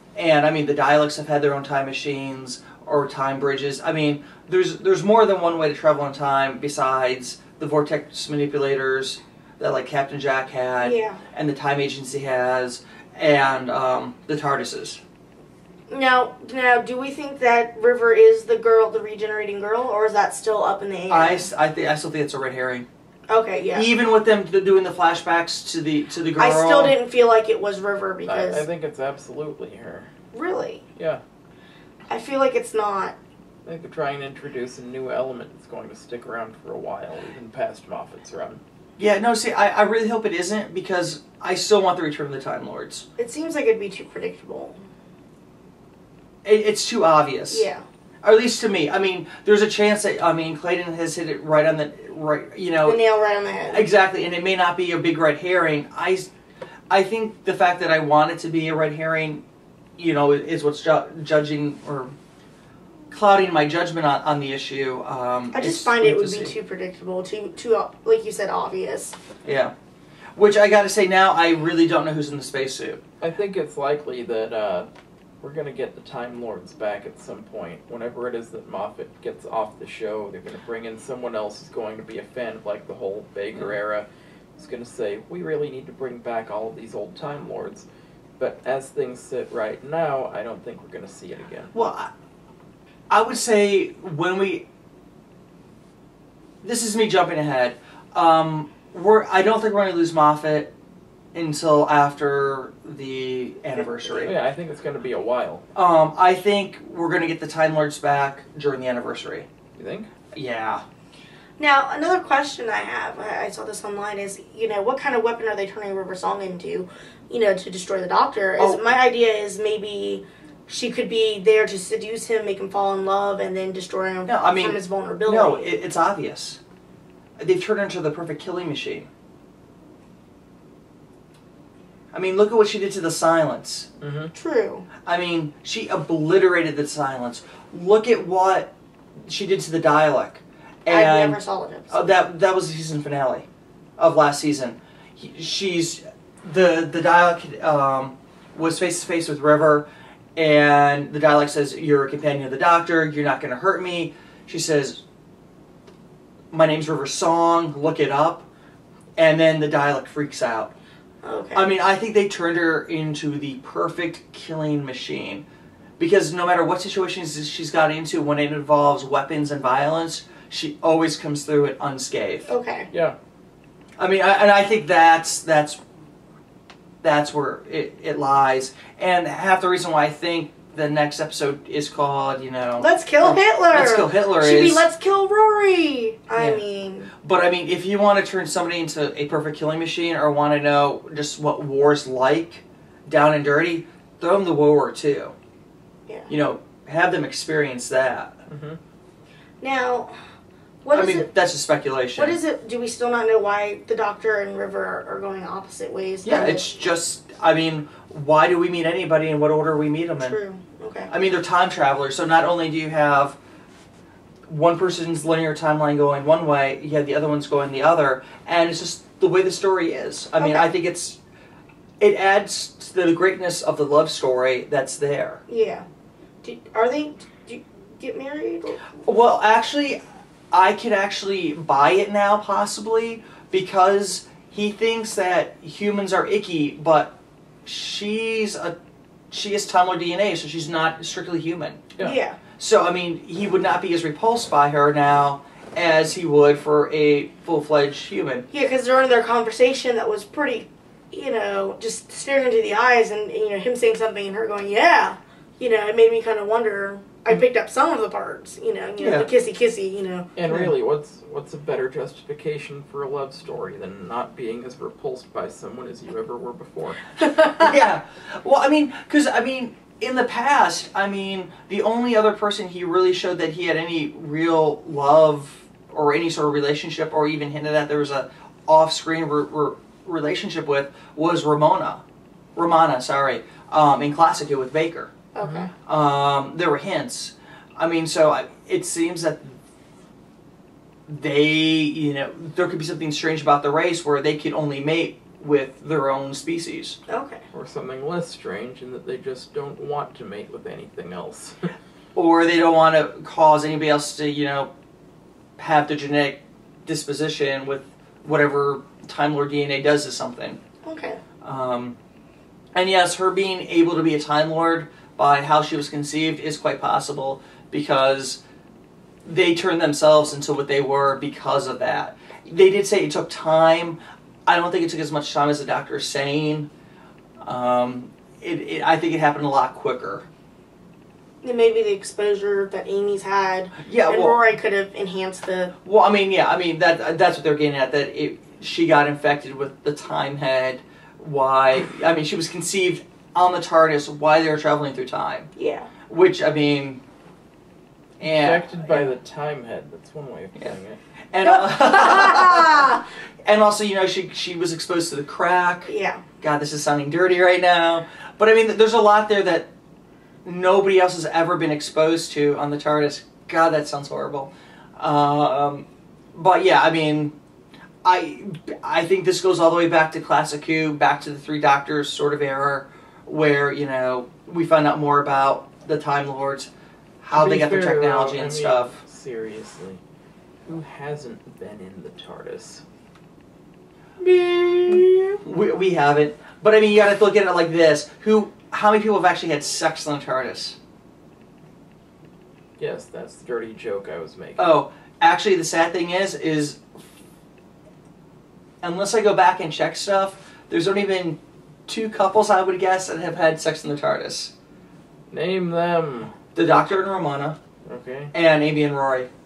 and I mean the Daleks have had their own time machines or time bridges. I mean, there's there's more than one way to travel in time besides the vortex manipulators that like Captain Jack had, Yeah. and the time agency has, and um, the TARDISes. Now, now, do we think that River is the girl, the regenerating girl, or is that still up in the air? I, I think I still think it's a red herring. Okay, yeah. Even with them doing the flashbacks to the to the girl. I still didn't feel like it was River because I think it's absolutely her. really, Yeah. I feel like it's not. I think they're trying to introduce a new element that's going to stick around for a while, even past Moffat's run. Yeah, no, see, I, I really hope it isn't because I still want the Return of the Time Lords. It seems like it'd be too predictable. It, it's too obvious. Yeah. Or at least to me. I mean, there's a chance that, I mean, Clayton has hit it right on the, right, you know, The know, nail right on the head. exactly, and it may not be a big red herring. I, I think the fact that I want it to be a red herring, you know, is what's ju- judging or clouding my judgment on, on the issue. Um, I just find it would to be see. too predictable, too, too, like you said, obvious. Yeah. Which I gotta say now, I really don't know who's in the spacesuit. I think it's likely that uh, we're going to get the Time Lords back at some point. Whenever it is that Moffat gets off the show, they're going to bring in someone else who's going to be a fan of like the whole Baker Mhm. era. Who's going to say, we really need to bring back all of these old Time Lords. But as things sit right now, I don't think we're going to see it again. Well, I, I would say when we. This is me jumping ahead. Um, we're. I don't think we're going to lose Moffat until after the anniversary. Yeah, I think it's going to be a while. Um, I think we're going to get the Time Lords back during the anniversary. You think? Yeah. Now, another question I have, I I saw this online, is, you know, what kind of weapon are they turning River Song into, you know, to destroy the Doctor? Is Oh. My idea is maybe she could be there to seduce him, make him fall in love, and then destroy him No, I mean, from his vulnerability. No, it, it's obvious. They've turned her into the perfect killing machine. I mean, look at what she did to the silence. Mm-hmm. True. I mean, she obliterated the silence. Look at what she did to the Dalek. I And never saw it. uh, that that was the season finale of last season. He, she's the the Dalek um, was face to face with River, and the Dalek says, "You're a companion of the Doctor. You're not going to hurt me." She says, "My name's River Song. Look it up." And then the Dalek freaks out. Okay. I mean, I think they turned her into the perfect killing machine. Because no matter what situations she's got into, when it involves weapons and violence, she always comes through it unscathed. okay. Yeah. I mean, I, and I think that's that's that's where it, it lies. And half the reason why I think the next episode is called, you know, Let's kill Hitler. Let's Kill Hitler Should be Let's kill Rory. I Yeah. mean, But I mean, if you want to turn somebody into a perfect killing machine or want to know just what war's like, down and dirty, throw them the World War II. Yeah. You know, have them experience that. Mm-hmm. now, what I is mean, it? that's just speculation. What is it? Do we still not know why the Doctor and River are, are going opposite ways? Yeah, it's just. I mean, why do we meet anybody? In what order we meet them in? true. Okay. I mean, they're time travelers, so not only do you have one person's linear timeline going one way, you have the other one's going the other, and it's just the way the story is. I mean, Okay. I think it's it adds to the greatness of the love story that's there. Yeah. Do, are they? Do you get married? Well, actually, I could actually buy it now, possibly because he thinks that humans are icky, but she's a she is Time Lord DNA, so she's not strictly human. Yeah. yeah. So I mean, he would not be as repulsed by her now as he would for a full fledged human. Yeah, because during their conversation that was pretty, you know, just staring into the eyes and, you know, him saying something and her going, yeah, you know, it made me kind of wonder. I picked up some of the parts, you know, you know, Yeah. the kissy kissy, you know. And really, what's what's a better justification for a love story than not being as repulsed by someone as you ever were before? yeah. Well, I mean, because I mean, in the past, I mean, the only other person he really showed that he had any real love or any sort of relationship, or even hinted at there was a off-screen re- re- relationship with, was Ramona. Romana, sorry, um, in Classic Who with Baker. Okay. Um, there were hints. I mean, so I, it seems that they, you know, there could be something strange about the race where they could only mate with their own species. Okay. Or something less strange in that they just don't want to mate with anything else. Or they don't want to cause anybody else to, you know, have the genetic disposition with whatever Time Lord DNA does to something. Okay. Um, and yes, her being able to be a Time Lord by how she was conceived is quite possible because they turned themselves into what they were because of that. They did say it took time. I don't think it took as much time as the doctor is saying. Um, it, it, I think it happened a lot quicker. And maybe the exposure that Amy's had Yeah, and well, Rory could have enhanced the. well, I mean, yeah, I mean that that's what they're getting at. That it, she got infected with the time head. Why? I mean, she was conceived on the TARDIS. Why they were traveling through time? Yeah. Which I mean, and Affected by the time head. That's one way of Yeah. putting it. and uh, and also you know she she was exposed to the crack. yeah. God, this is sounding dirty right now, but I mean, there's a lot there that nobody else has ever been exposed to on the TARDIS. God, that sounds horrible. Um, but yeah, I mean, I I think this goes all the way back to Classic Who, back to the Three Doctors sort of era, where you know we find out more about the Time Lords, how they got their technology and I mean, stuff. Seriously. Who hasn't been in the TARDIS? We, we haven't. But I mean, you gotta look at it like this: who, how many people have actually had sex on the TARDIS? Yes, that's the dirty joke I was making. Oh, actually, the sad thing is, is unless I go back and check stuff, there's only been two couples I would guess that have had sex in the TARDIS: Name them. the Doctor and Romana, Okay, and Amy and Rory.